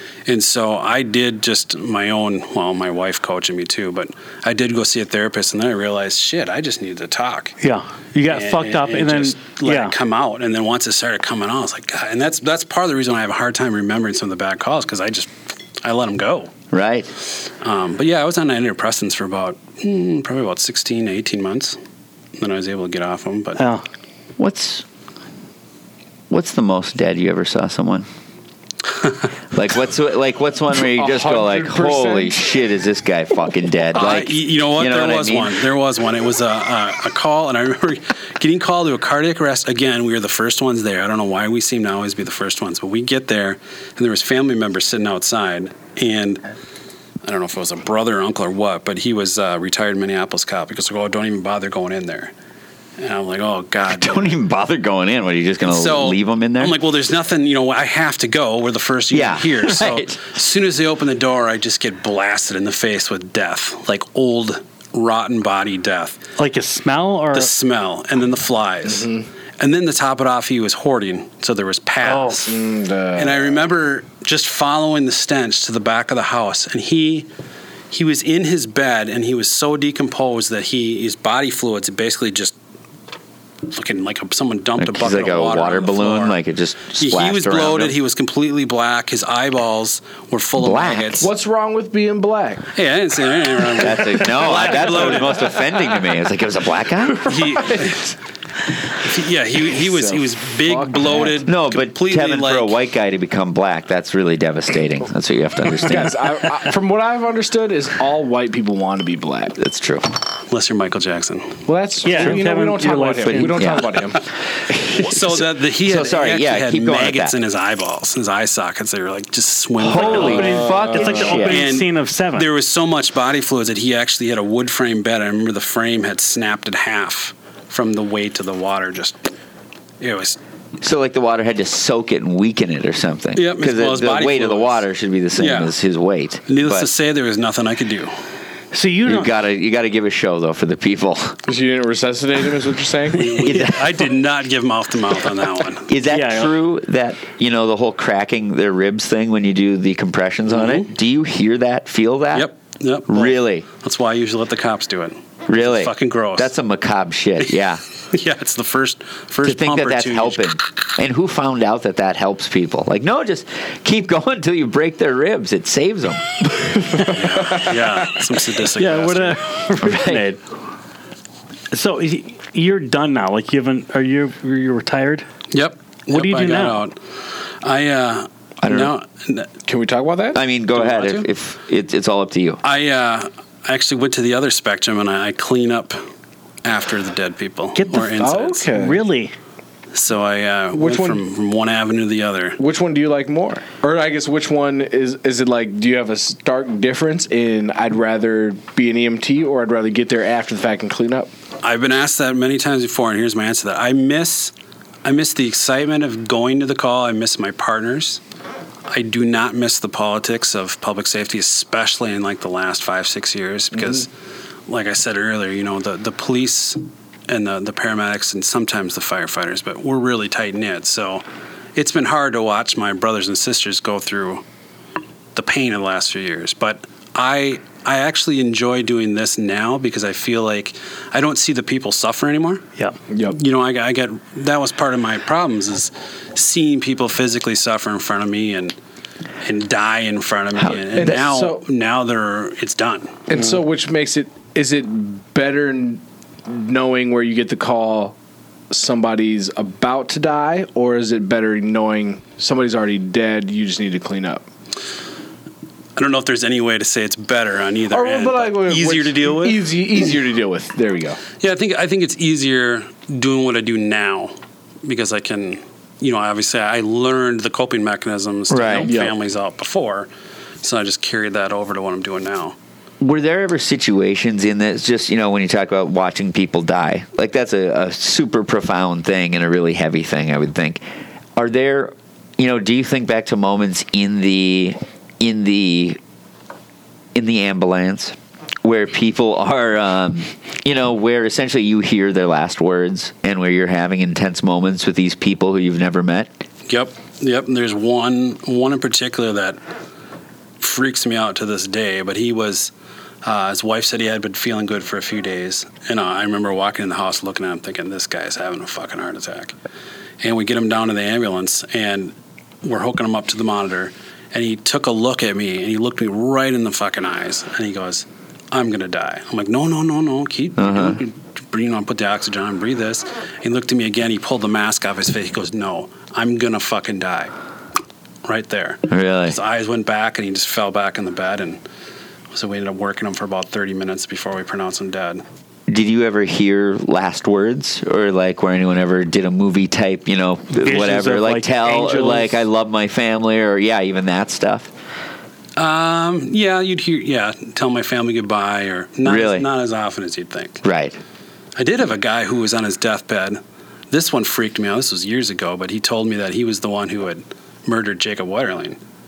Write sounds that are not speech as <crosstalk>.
And so I did just my own. Well, my wife coaching me too, but I did go see a therapist, and then I realized, shit, I just needed to talk. yeah, you got And- fucked up, and, just then let yeah, it come out. And then once it started coming out, I was like, God. And that's that's part of the reason why I have a hard time remembering some of the bad calls because I just I let them go. Right. Um, but yeah, I was on antidepressants for about mm, probably about 16 to 18 months. And Then I was able to get off them. But yeah. What's What's the most dead you ever saw <laughs> someone? like what's like what's one where you just go like 100%? holy shit is this guy fucking dead <laughs> Uh, like y- you know what? you know there what I was mean? one. There was one. It was a, a, a call, and I remember <laughs> getting called to a cardiac arrest. Again, we were the first ones there. I don't know why we seem to always be the first ones, but we get there, and there was family members sitting outside, and I don't know if it was a brother or uncle or what, but he was a retired Minneapolis cop. He goes, "Oh, don't even bother going in there." And I'm like, "Oh God, don't even bother going in what are you just gonna so leave them in there I'm like, well, there's nothing, you know, I have to go. We're the first unit Yeah, <laughs> here. So right. as soon as they open the door, I just get blasted in the face with death, like old, rotten body death. Like a smell or The smell, and then the flies. And then to top it off, he was hoarding. So there was paths. And I remember just following the stench to the back of the house, and he he was in his bed, and he was so decomposed that he his body fluids basically just looking like someone dumped a Like, he's bucket like of a water, water, on the balloon floor. like it just He, splashed he was around bloated. him. He was completely black. His eyeballs were full Black? of maggots. What's wrong with <laughs> being black? Hey, I didn't say <laughs> anything wrong. with <laughs> that's like no I, that's what was most offending to me it's like it was a black guy he, yeah, he, he was he was big, bloated. No, but completely Kevin, like, for a white guy to become black, that's really devastating. That's what you have to understand. Yes, I, I, from what I've understood, is all white people want to be black. That's true. unless you're <laughs> Michael Jackson. Well, that's Yeah, You know, we Kevin, don't you're talk about right, but him. We don't yeah. talk about him. So that the, he so had, sorry, he actually yeah, had keep going with maggots that. in his eyeballs, his eye sockets. They were like just swimming. Holy fuck! It's like the shit. opening And scene of Seven. There was so much body fluids that he actually had a wood frame bed. I remember the frame had snapped in half from the weight of the water. Just it was So like the water had to soak it and weaken it or something. Yep, as because well as the, body weight of the fluids. water should be the same Yeah. as his weight. needless But to say there was nothing I could do. so you you don't. gotta you gotta give a show though for the people. <laughs> Because you didn't resuscitate him, is what you're saying? Is that, I did not give mouth to mouth on that one. is that Yeah. true? That you know the whole cracking their ribs thing when you do the compressions on it. Do you hear that? Feel that? Mm-hmm. Yep. Yep. Really, That's why I usually let the cops do it. <laughs> really. fucking gross. That's a macabre <laughs> shit. Yeah. yeah, it's the first first to think pump that or that's two. helping. And who found out that that helps people? Like, no, just keep <laughs> going until you break their ribs. It saves them. <laughs> Yeah, some sadistic. yeah, what uh, bastard. a <laughs> Right. So y- you're done now. Like you haven't. Are you? You're retired. Yep. What do you Yep, do I got now? out. I uh I don't now, Can we talk about that? I mean, go Don't ahead. want If, to? if it, it's all up to you. I uh actually went to the other spectrum and I, I clean up after the dead people Get the or f- incidents. Okay. Really? So I uh Which went one- from, from one avenue to the other. Which one do you like more? Or I guess which one is is it like do you have a stark difference in I'd rather be an EMT or I'd rather get there after the fact and clean up? I've been asked that many times before and here's my answer to that. I miss I miss the excitement of going to the call. I miss my partners. I do not miss the politics of public safety, especially in like the last five, six years, because like I said earlier, you know, the, the police and the, the paramedics and sometimes the firefighters, but we're really tight knit. So it's been hard to watch my brothers and sisters go through the pain of the last few years. But I I actually enjoy doing this now because I feel like I don't see the people suffer anymore Yeah. Yep. you know, I, got- I get that was part of my problems is seeing people physically suffer in front of me and and die in front of me, and, and And now so- now they're it's done. And so which makes it is it better n- knowing where you get the call somebody's about to die or is it better knowing somebody's already dead you just need to clean up? I don't know if there's any way to say it's better on either Or end, Oh, but but like, easier which- to deal with. Easy, easier to deal with. There we go. Yeah, I think I think it's easier doing what I do now because I can, you know, obviously I learned the coping mechanisms to Right, help yeah. families out before, so I just carried that over to what I'm doing now. Were there ever situations in this, just, you know, when you talk about watching people die? Like, that's a, a super profound thing and a really heavy thing, I would think. Are there, you know, do you think back to moments in the, in the, in the ambulance where people are, um, you know, where essentially you hear their last words and where you're having intense moments with these people who you've never met? Yep, yep. And there's one one in particular that freaks me out to this day. But he was uh, his wife said he had been feeling good for a few days, and uh, I remember walking in the house looking at him, thinking this guy's having a fucking heart attack. And we get him down to the ambulance, and we're hooking him up to the monitor. And he took a look at me, and he looked me right in the fucking eyes, and he goes, "I'm gonna die." I'm like, "No, no, no, no, keep." You know, put the oxygen on, breathe this. He looked at me again. He pulled the mask off his face. He goes, "No, I'm gonna fucking die." Right there. Really? His eyes went back and he just fell back in the bed. And so we ended up working him for about 30 minutes before we pronounced him dead. did you ever hear last words or like where anyone ever did a movie type you know Visions whatever of, like, like, tell or angels. like i love my family or yeah even that stuff Um, yeah, you'd hear, yeah, tell my family goodbye or not, Really? as, not as often as you'd think. right I did have a guy who was on his deathbed. This one freaked me out. This was years ago, but he told me that he was the one who had murdered Jacob Wetterling.